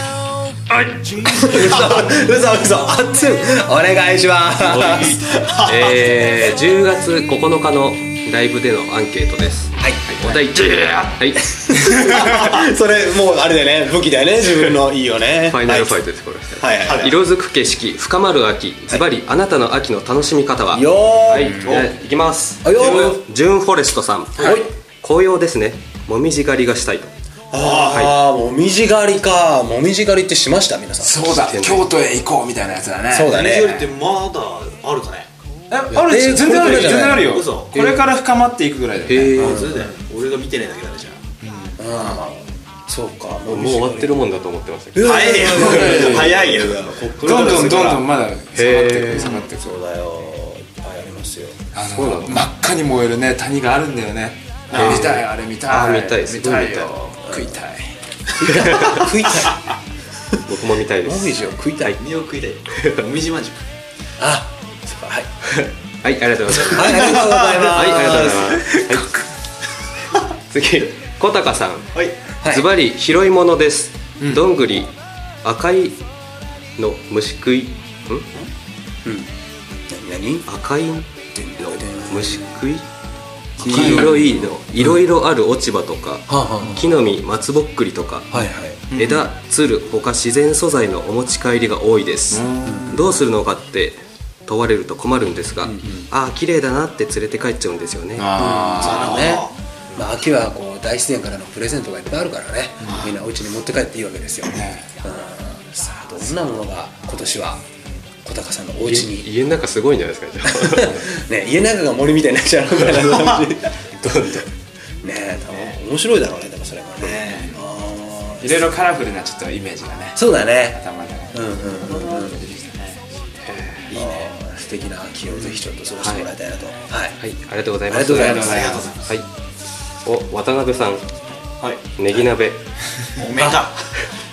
はい嘘嘘嘘熱いお願いしますえー、10月9日のライブでのアンケートですはいお題10はいフそれもうあれだよね武器だよね自分のいいよねァイナルファイトですこれはいはいはい色づく景色深まる秋ズバリあなたの秋の楽しみ方はよーはいじゃあいきますあよジュンジュンフォレストさんはい紅葉ですねもみじ狩りがしたいああ、もみじ狩りかもみじ狩りってしました皆さんそうだ京都へ行こうみたいなやつだねそうだよりってねまだあるかねえあるえしー全然あるこよれじゃ全ない然あるよ嘘これから深まっていくぐらいだよねへえもそれだよ俺が見てないだけだねじゃそうかもう終わってるもんだと思ってましたけどうあわ早いよ早いよこれかどんらどんどんどんこまだ下がってくる下がってくるそうだよいっぱいありますよあそうなのの真っ赤に燃えるね谷があるんだよねあれ見たいあれ見たあい見たいす見ごいた見いたいよ食いたい食いたい僕も見たいでもみすじを食いたいれ身を食いたいもみじまんじゅうあそうかはいはいありがとうございますはいありがとうございますはいありがとうございますはい次小高さんはいはいズバリ拾い物です。どんぐり赤いの虫食いん何赤いのは虫食い黄色いのいろいろある落ち葉とかあはあ木の実松ぼっくりとかはいはい枝つる他自然素材のお持ち帰りが多いです。どうするのかって問われると困るんですが、ああ綺麗だなって連れて帰っちゃうんですよね。ああのねまあ、秋はこう大自然からのプレゼントがいっぱいあるからね、みんなお家に持って帰っていいわけですよ、うんさあどんなものが今年は小高さんのお家に家の中すごいんじゃないですか じゃあ ね家の中が森みたいになっちゃうからどんどんねえ多分面白いだろうねでもそれはねあーいろいろカラフルなちょっとイメージがねーそうだね頭の中にうんうんうんうんいいね素敵な秋をぜひちょっと過ごしてもらいたいなとはい、はいありがとうございあまりがす。とうございありがとうございますはい。お渡辺さんはいネギ鍋。おめか